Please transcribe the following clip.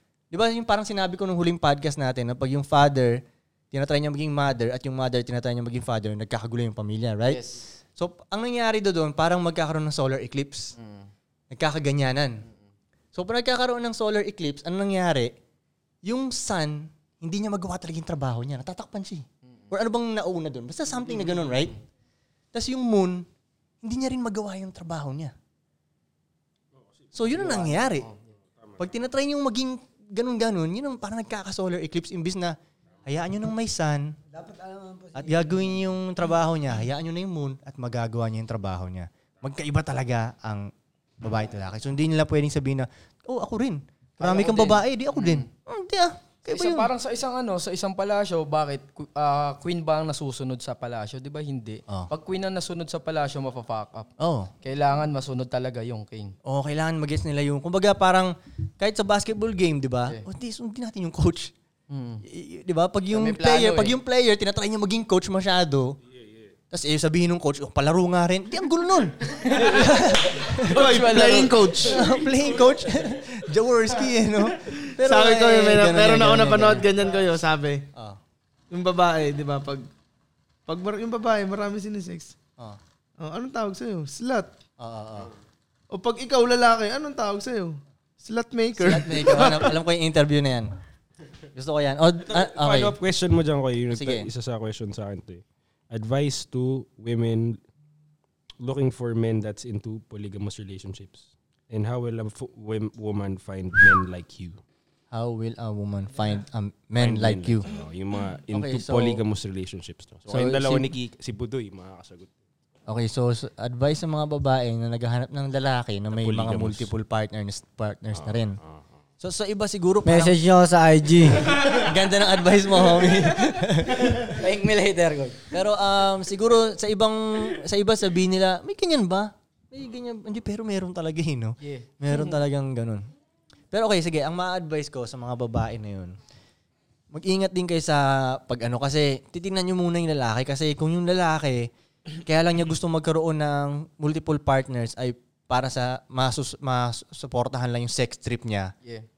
Di ba yung parang sinabi ko nung huling podcast natin na pag yung father, tinatry niya maging mother at yung mother tinatry niya maging father, nagkakagulo yung pamilya, right? Yes. So ang nangyari do doon, parang magkakaroon ng solar eclipse. Nagkakaganyanan. So pag nagkakaroon ng solar eclipse, ano nangyari? Yung sun, hindi niya magawa talaga yung trabaho niya. Natatakpan siya. eh. Or ano bang nauna doon? Basta something na ganun, right? Tapos yung moon, hindi niya rin magawa yung trabaho niya. So yun ang nangyayari. Oh, Pag tinatry niyong maging ganun-ganun, yun ang parang nagkaka-solar eclipse imbis na hayaan niyo ng may sun at gagawin niyo yung trabaho niya, hayaan niyo na yung moon at magagawa niya yung trabaho niya. Magkaiba talaga ang babae at lalaki. So hindi nila pwedeng sabihin na, oh ako rin. Marami Ako kang din." Mm. babae, di ako din. Hindi ah. Sa isang, parang sa isang ano, sa isang palasyo, bakit Qu- ah, queen ba ang nasusunod sa palasyo? 'Di ba hindi? Pag queen ang nasunod sa palasyo, mafa-fuck up. Oh. Kailangan masunod talaga yung king. Oh, kailangan mag-guess nila yung, kumbaga parang kahit sa basketball game, di ba? O, di, sundin natin yung coach. Y- y- Di ba? Pag yung May plano player, pag eh. yung player, tinatry niya maging coach masyado. Tapos eh, sabihin ng coach, oh, palaro nga rin. Di, ang gulo nun. playing coach. Ah, playing coach. Jaworski, eh, no? sabi ko, eh, may, na, ganun pero yan, na ako ganun yan, napanood, ganun. ganyan ko yun, sabi. Ah. Yung babae, di ba, pag, pag mar- yung babae, marami sinisex. Ah. Oh, anong tawag sa'yo? Slut. Oo, oo, oo. O pag ikaw lalaki, anong tawag sa'yo? Slut maker. Lahat na ikaw. Alam, alam ko yung interview na yan. Gusto ko yan. O, ah, okay. Follow-up question mo dyan, Koy. Yung nagta- Sige. isa sa question sa akin to eh. Advice to women looking for men that's into polygamous relationships. And how will a f- wom- woman find men like you? How will a woman find a man Find like you? Oh, yung mga into Okay, so- polygamous relationships. No? So, So, yung dalawa si- ni Kik- si Budoy, makakasagot. Okay, so, so advice sa mga babae na naghahanap ng lalaki na may mga polygamous. multiple partners partners na rin. So sa iba siguro Message nyo ako sa IG. Ang Ganda ng advice mo, homie. Thank me later, Goy. Pero um, siguro sa ibang sa iba sabihin nila, may ganyan ba? May ganyan, hindi pero meron talaga eh, no? Mm. Yeah. Meron talagang ganun. Pero okay, sige. Ang ma-advise ko sa mga babae na yun, mag-ingat din kayo sa pag ano kasi titingnan niyo muna yung lalaki kasi kung yung lalaki kaya lang niya gusto magkaroon ng multiple partners ay para sa masus masuportahan lang yung sex trip niya. Yeah.